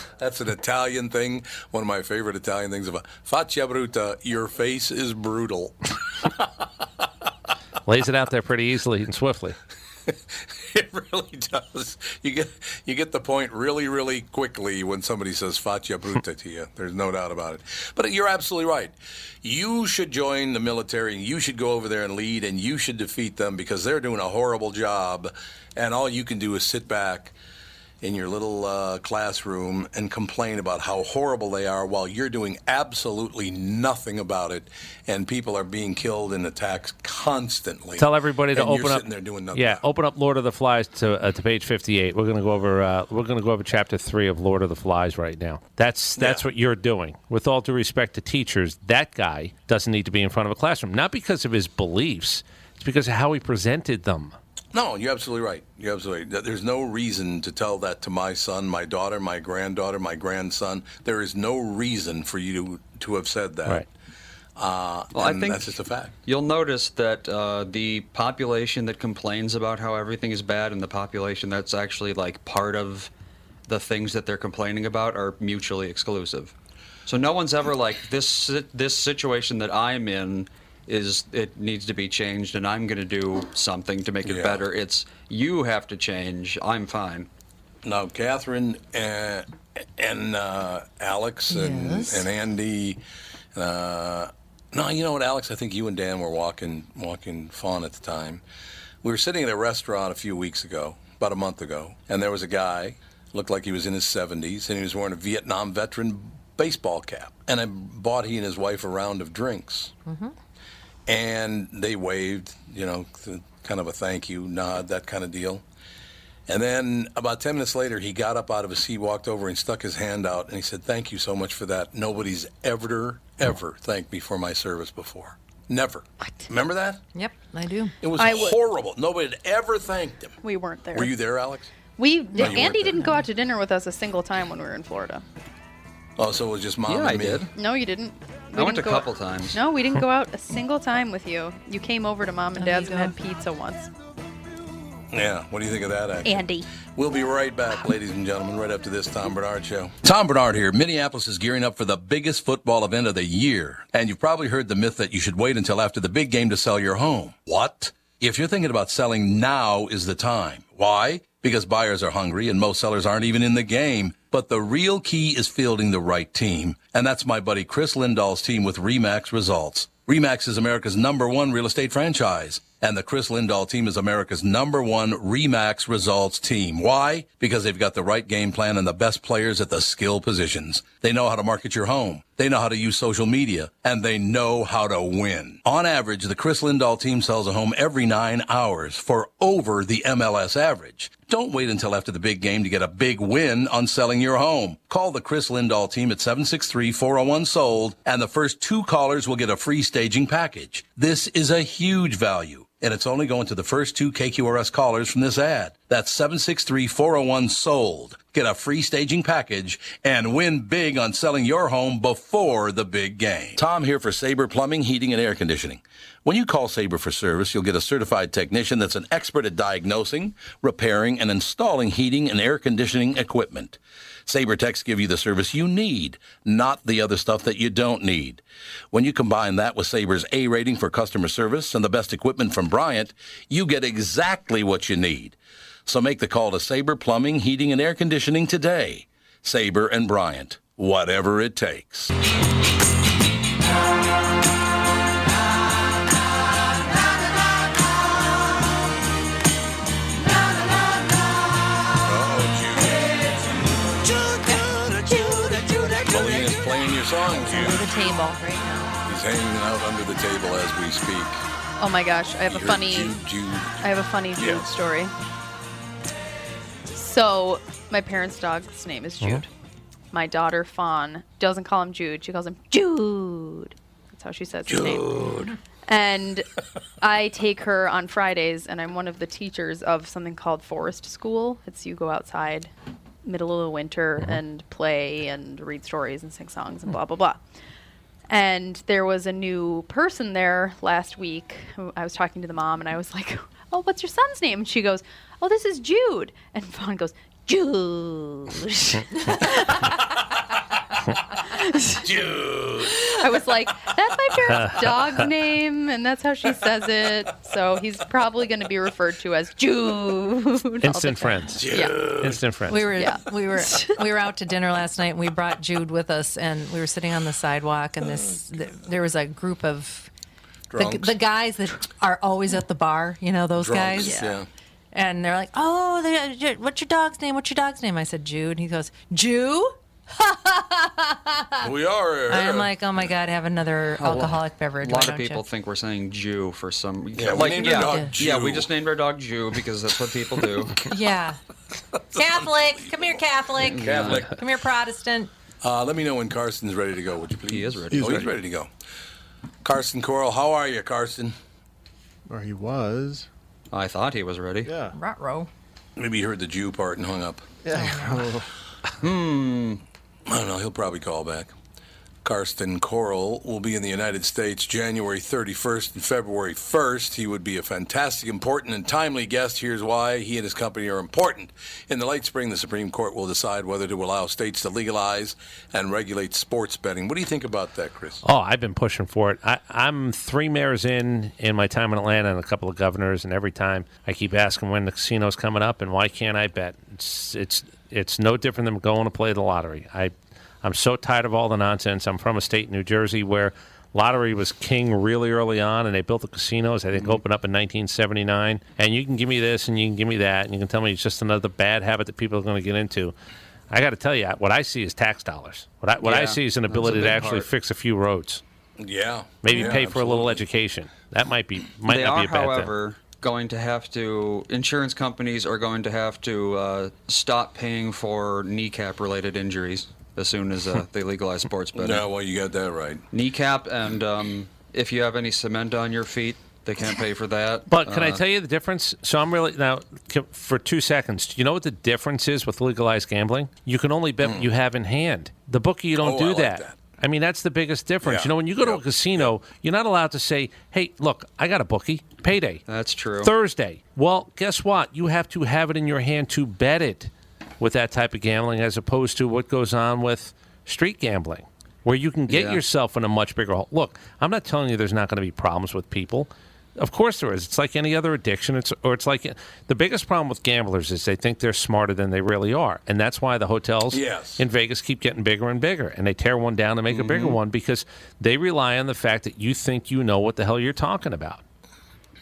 That's an Italian thing. One of my favorite Italian things about faccia brutta. Your face is brutal. Lays it out there pretty easily and swiftly. It really does. You get you get the point really, really quickly when somebody says "faccia brutta" to you. There's no doubt about it. But you're absolutely right. You should join the military. You should go over there and lead, and you should defeat them because they're doing a horrible job, and all you can do is sit back in your little uh, classroom and complain about how horrible they are while you're doing absolutely nothing about it and people are being killed and attacked constantly Tell everybody to And open you're up. sitting there doing nothing yeah, open up Lord of the Flies to uh, to page fifty eight. We're gonna go over. Uh, we're gonna go over chapter three of Lord of the Flies right now. That's that's what you're doing. With all due respect to teachers, that guy doesn't need to be in front of a classroom. Not because of his beliefs. It's because of how he presented them. No, you're absolutely right. You're absolutely right. Th- There's no reason to tell that to my son, my daughter, my granddaughter, my grandson. There is no reason for you to, to have said that. Right. Uh, Well, I and think- that's just a fact. You'll notice that uh, the population that complains about how everything is bad and the population that's actually like part of the things that they're complaining about are mutually exclusive. So no one's ever like this. si- This situation that I'm in is it needs to be changed, and I'm going to do something to make it Yeah. better. It's you have to change. I'm fine. Now, Catherine and, and uh, Alex and, Yes. and Andy. Uh, no, you know what, Alex? I think you and Dan were walking walking fawn at the time. We were sitting at a restaurant a few weeks ago, about a month ago, and there was a guy looked like he was in his 70s, and he was wearing a Vietnam veteran baseball cap. And I bought he and his wife a round of drinks and they waved, you know, th- kind of a thank you nod, that kind of deal. And then about 10 minutes later, he got up out of his seat, walked over, and stuck his hand out, and he said, Thank you so much for that. Nobody's ever, ever thanked me for my service before. Never. Remember that? Yep, I do. It was I would- horrible. Nobody had ever thanked him. We weren't there. Were you there, Alex? We No, you weren't Andy there. didn't go out to dinner with us a single time when we were in Florida. Oh, so it was just mom Yeah, and I me. did. No, you didn't. We I went a didn't go out- couple times. No, we didn't go out a single time with you. You came over to mom and dad's and had pizza once. Yeah. What do you think of that, act? Andy. We'll be right back, ladies and gentlemen, right after this Tom Bernard show. Tom Bernard here. Minneapolis is gearing up for the biggest football event of the year. And you've probably heard the myth that you should wait until after the big game to sell your home. What? If you're thinking about selling, now is the time. Why? Because buyers are hungry and most sellers aren't even in the game. But the real key is fielding the right team. And that's my buddy Chris Lindahl's team with REMAX results. REMAX is America's number one real estate franchise. And the Chris Lindahl team is America's number one Remax results team. Why? Because they've got the right game plan and the best players at the skill positions. They know how to market your home. They know how to use social media and they know how to win. On average, the Chris Lindahl team sells a home every nine hours for over the MLS average. Don't wait until after the big game to get a big win on selling your home. Call the Chris Lindahl team at 763-401-SOLD and the first two callers will get a free staging package. This is a huge value and it's only going to the first two KQRS callers from this ad. That's 763-401-SOLD. Get a free staging package and win big on selling your home before the big game. Tom here for Sabre Plumbing, Heating and Air Conditioning. When you call Sabre for service, you'll get a certified technician that's an expert at diagnosing, repairing, and installing heating and air conditioning equipment. Sabre Techs give you the service you need, not the other stuff that you don't need. When you combine that with Sabre's A rating for customer service and the best equipment from Bryant, you get exactly what you need. So make the call to Sabre Plumbing, Heating, and Air Conditioning today. Sabre and Bryant, whatever it takes. Moline is playing your song, Under the Jude. table right He's hanging out under the table as we speak. now. Oh my gosh, I have a You're funny. Jude, Jude. I have a funny food Yeah. story. So, my parents' dog's name is Jude. My daughter Fawn doesn't call him Jude; she calls him Jude. That's how she says his name. And I take her on Fridays, and I'm one of the teachers of something called Forest School. It's you go outside, middle of the winter, and play and read stories and sing songs and blah blah blah. And there was a new person there last week. I was talking to the mom, and I was like, "Oh, what's your son's name?" And she goes, "Oh, this is Jude." And Fawn goes, "Jude." Jude. I was like, "That's my parents' dog name, and that's how she says it." So he's probably going to be referred to as Jude. all the Instant time. friends. Yeah. Instant friends. We were Yeah. we were we were out to dinner last night and we brought Jude with us and we were sitting on the sidewalk and this th- there was a group of the, Drunks. the guys that are always at the bar, you know those Drunks, guys. yeah. And they're like, "Oh, they- what's your dog's name? What's your dog's name?" I said, "Jude." And he goes, "Jew." We are. I'm like, "Oh my god, have another A lo- alcoholic beverage." A why lot of don't you?" people think we're saying Jew for some. Yeah, we like, named our yeah, dog yeah, we Jew. just named our dog Jew because that's what people do. Yeah. Catholic, come here, Catholic. Catholic. Come here, Protestant. Uh, let me know when Carson's ready to go, would you please? He is ready. oh, He's he's ready. ready to go. Carson Coral, how are you, Carson? Or he was. I thought he was ready. Yeah. Rotro. Maybe he heard the Jew part and hung up. Yeah. Hmm. I don't know. He'll probably call back. Karsten Coral will be in the United States January 31st and February 1st. He would be a fantastic, important, and timely guest. Here's why he and his company are important. In the late spring, the Supreme Court will decide whether to allow states to legalize and regulate sports betting. What do you think about that, Chris? Oh, I've been pushing for it. I, I'm three mayors in in my time in Atlanta and a couple of governors, and every time I keep asking when the casino's coming up and why can't I bet? It's it's it's no different than going to play the lottery. I I'm so tired of all the nonsense. I'm from a state, New Jersey, where lottery was king really early on, and they built the casinos. I Mm-hmm. think opened up in 1979. And you can give me this, and you can give me that, and you can tell me it's just another bad habit that people are going to get into. I got to tell you, what I see is tax dollars. What I, what I Yeah, see is an that's a ability to big actually part. fix a few roads. Yeah. Maybe Yeah, pay for a little education. That might be might they not are, be a bad however, going to have to. Insurance companies are going to have to uh, stop paying for kneecap-related injuries as soon as uh, they legalize sports betting. No, well, you got that right. Kneecap, and um, if you have any cement on your feet, they can't pay for that. thing. But can I Uh, tell you the difference? So I'm really now c- for two seconds. Do you know what the difference is with legalized gambling? You can only bet what you have in hand. The bookie you don't Hmm. Oh, do I like that. that. I mean that's the biggest difference. Yeah. You know when you go to a casino, you're not allowed to say, "Hey, look, I got a bookie payday." That's true. Thursday. Well, guess what? You have to have it in your hand to bet it with that type of gambling as opposed to what goes on with street gambling, where you can get Yeah. yourself in a much bigger hole. Look, I'm not telling you there's not going to be problems with people. Of course there is. It's like any other addiction. It's or it's like the biggest problem with gamblers is they think they're smarter than they really are, and that's why the hotels Yes. in Vegas keep getting bigger and bigger, and they tear one down to make a bigger one because they rely on the fact that you think you know what the hell you're talking about.